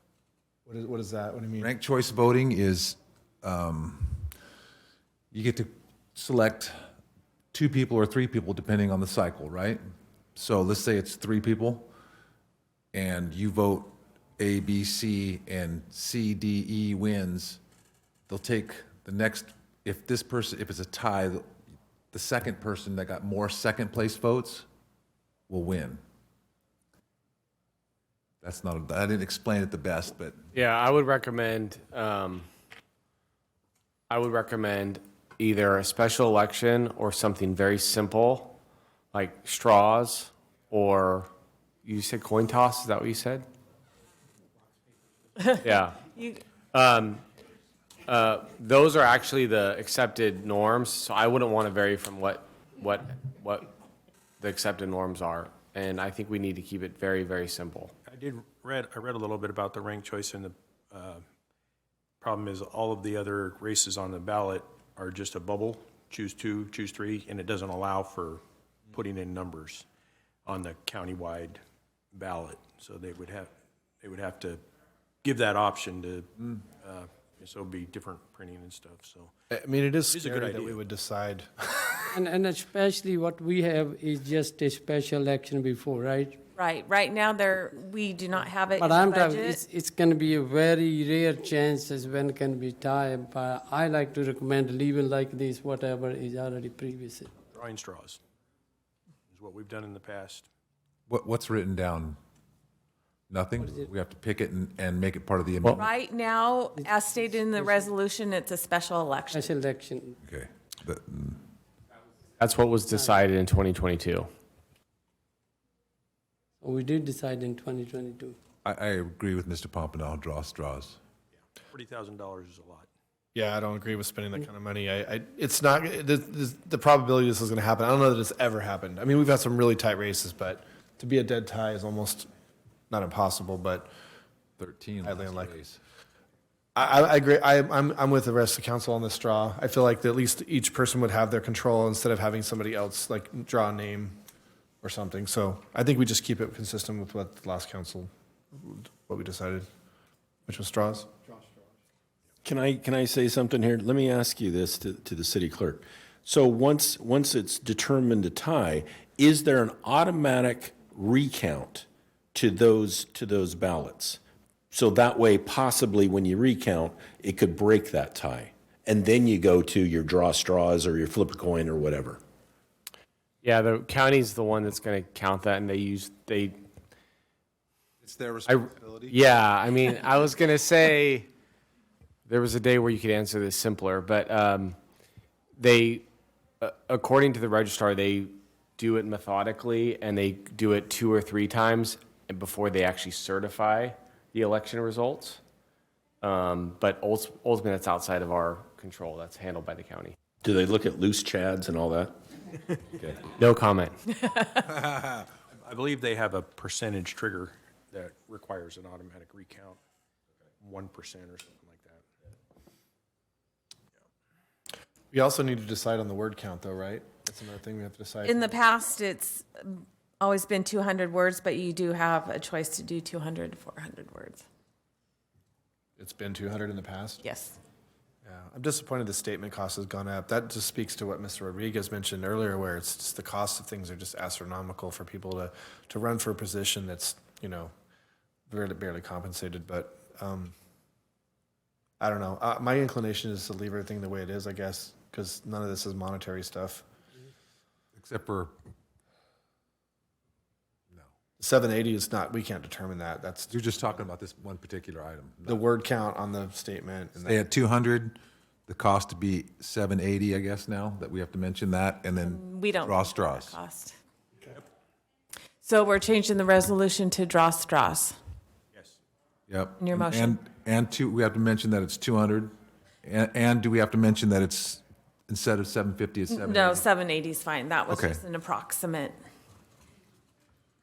What is, what is that? What do you mean? Ranked choice voting is um, you get to select two people or three people depending on the cycle, right? So let's say it's three people and you vote A, B, C, and C, D, E wins. They'll take the next, if this person, if it's a tie, the second person that got more second place votes will win. That's not, I didn't explain it the best, but Yeah, I would recommend, um, I would recommend either a special election or something very simple, like straws, or you said coin toss, is that what you said? Yeah. You, Um, uh, those are actually the accepted norms, so I wouldn't want to vary from what, what, what the accepted norms are. And I think we need to keep it very, very simple. I did read, I read a little bit about the ranked choice and the uh, problem is all of the other races on the ballot are just a bubble, choose two, choose three, and it doesn't allow for putting in numbers on the countywide ballot. So they would have, they would have to give that option to, uh, so it'd be different printing and stuff, so. I mean, it is It's a good scary that we idea. would decide. And, and especially what we have is just a special election before, right? right, right now there, we do not have it in But the I'm, talking- it's, budget. it's gonna be a very rare chances when can be time, but I like to recommend leaving like this, whatever is already previous. Drawing straws is what we've done in the past. What, what's written down? Nothing? We have to pick it and, and make it part of the amendment? Right now, as stated in the resolution, it's a special election. Special election, Okay. But, mm, That's what was decided in 2022. we did decide in twenty twenty-two. I, I agree with Mr. Pompano, draw straws. Forty thousand dollars is a lot. Yeah, I don't agree with spending that kind of money. I, I it's not the, the, the probability this is going to happen. I don't know that it's ever happened. I mean, we've had some really tight races, but to be a dead tie is almost not impossible. But 13 Highly last unlikely. race. I, I, I agree. I, I'm I'm with the rest of the council on this draw. I feel like that at least each person would have their control instead of having somebody else like draw a name or something. So I think we just keep it consistent with what the last council, what we decided, which was straws. Can I, can I say something here? Let me ask you this to, to the city clerk. So once, once it's determined a tie, is there an automatic recount to those, to those ballots? So that way, possibly when you recount, it could break that tie. And then you go to your draw straws or your flip a coin or whatever. Yeah, the county's the one that's going to count that, and they use they. It's their I, responsibility. yeah, I mean, I was going to say there was a day where you could answer this simpler, but um, they, uh, according to the registrar, they do it methodically and they do it two or three times before they actually certify the election results. Um, but ulti- ultimately, that's outside of our control. That's handled by the county. Do they look at loose chads and all that? No comment. I believe they have a percentage trigger that requires an automatic recount, one percent or something like that. We also need to decide on the word count, though, right? That's another thing we have to decide. In the past, it's um, always been 200 words, but you do have a choice to do 200 to 400 words. it's been 200 in the past. Yes. Yeah. I'm disappointed the statement cost has gone up. That just speaks to what Mr. Rodriguez mentioned earlier, where it's just the cost of things are just astronomical for people to, to run for a position that's, you know, barely, barely compensated. But um, I don't know. Uh, my inclination is to leave everything the way it is, I guess, because none of this is monetary stuff. Except for, 780 is not, we can't determine that. That's you're just talking about this one particular item. the word count on the statement. And They had 200, the cost to be 780, I guess now, that we have to mention that, and then We don't. draw count that straws. Cost. So we're changing the resolution to draw straws. Yep. In your And- motion. And, and two, we have to mention that it's 200, and, and do we have to mention that it's, instead of 750, it's 780? No, 780 is fine. That was Okay. just an approximate.